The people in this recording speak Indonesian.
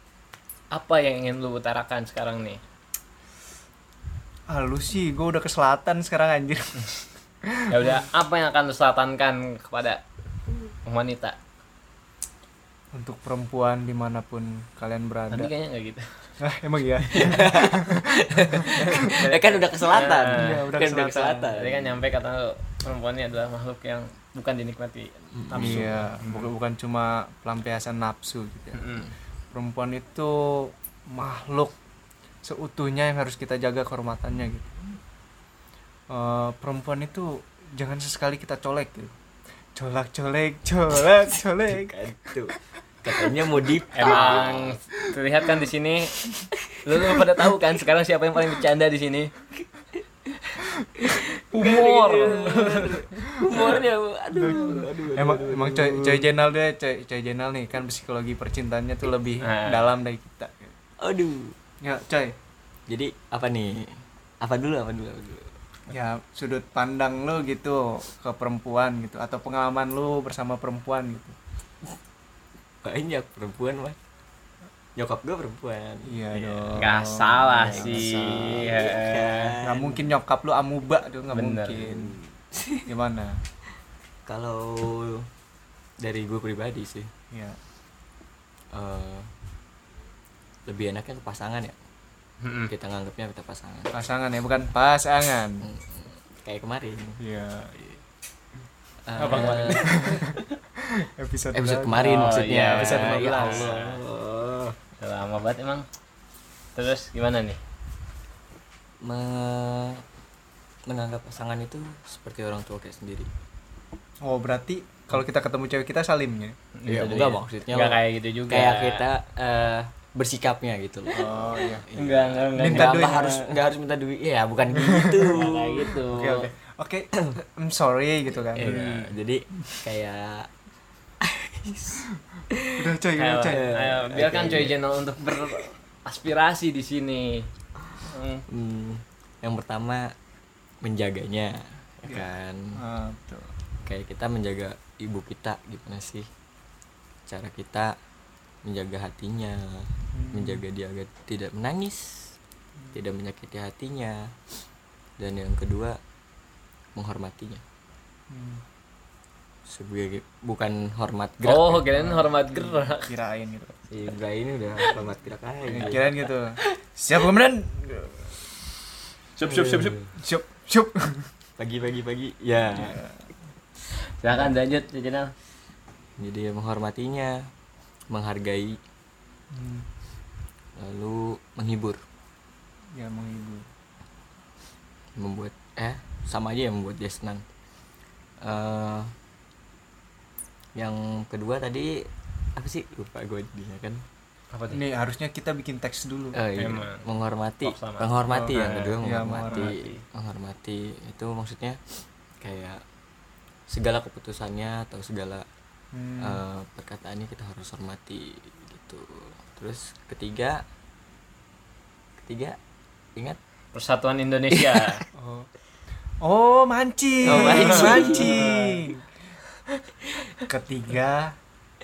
Apa yang ingin lu utarakan sekarang nih? Ah lu sih, gue udah ke selatan sekarang anjir. Ya udah, apa yang akan lu selatankan kepada wanita? Untuk perempuan dimanapun kalian Tadi berada. kayaknya nggak gitu. Hah, emang ya? Ya kan udah ke selatan. Nah, Iya, udah Kan ke udah ke selatan. Tadi kan nyampe kata lu perempuan ini adalah makhluk yang bukan dinikmati nafsu. Iya, bukan bukan cuma pelampiasan nafsu gitu. ya. Mm-mm. Perempuan itu makhluk seutuhnya yang harus kita jaga kehormatannya gitu. Eh, perempuan itu jangan sesekali kita colek gitu. Colak colek colak colek. Aduh. Katanya mau di Emang terlihat kan di sini lu, lu pada tahu kan sekarang siapa yang paling bercanda di sini? Humor. humornya. Aduh. Aduh. aduh. emang emang coy coy jenal deh coy coy jenal nih kan psikologi percintanya tuh lebih Nah. dalam dari kita Aduh. ya coy Jadi apa nih? Apa dulu? Apa dulu? Apa dulu? ya sudut pandang lu gitu ke perempuan gitu atau pengalaman lu bersama perempuan gitu Banyak perempuan mah. Nyokap gue perempuan. iya dong Gak salah sih. Iya kan? nggak mungkin nyokap lu amuba tuh nggak Bener. mungkin gimana Kalau dari gue pribadi sih, ya eh, lebih enaknya ke pasangan ya. Mm-mm. Kita nganggapnya kita pasangan. Hmm, pasangan ya bukan pasangan Kayak kemarin. ya Eh, Apa kemarin? episode, Episode lagi. kemarin Oh, maksudnya. iya, episode Ya 15. Allah. Lama banget emang. Terus gimana nih? Me- menganggap pasangan itu seperti orang tua kayak sendiri. oh berarti kalau kita ketemu cewek kita salimnya Iya, Gitu enggak dia. maksudnya Enggak kayak gitu juga. Kayak kita eh, bersikapnya gitu loh. oh iya enggak enggak enggak. Minta Nggak- duit. nggak harus nggak harus minta duit. Ya, bukan gitu. Enggak kayak gitu. oke oke oke I'm sorry gitu kan Iya, jadi kayak udah coy udah Ayo, coy ayo, biarkan Coy Channel untuk beraspirasi di sini. Hmm. hmm, yang pertama menjaganya ya Iya. kan Ah, betul. kayak kita menjaga ibu kita gimana sih cara kita menjaga hatinya menjaga dia agar tidak menangis tidak menyakiti hatinya dan yang kedua menghormatinya Hmm, sebagai bukan hormat gerak Oh, kalian hormat gerak. kirain gitu Ibra ini udah hormat gerak aja kirain gitu siap kemudian Siap, siap, siap, siap. siap siap pagi pagi pagi ya Silakan lanjut Coy Channel. jadi menghormatinya menghargai Hmm, lalu menghibur ya menghibur membuat eh sama aja yang membuat dia senang Eh, yang kedua tadi apa sih lupa gue jadinya kan Apa tuh? ini harusnya kita bikin teks dulu Eh, iya. Emang. menghormati Oh, selamat. menghormati Oh, yang eh, kedua iya, menghormati. menghormati. menghormati itu maksudnya kayak segala keputusannya atau segala Hmm, eh, perkataannya kita harus hormati gitu terus ketiga ketiga ingat Persatuan Indonesia. Oh. Oh, mancing. Oh, mancing. Mancing. Ketiga.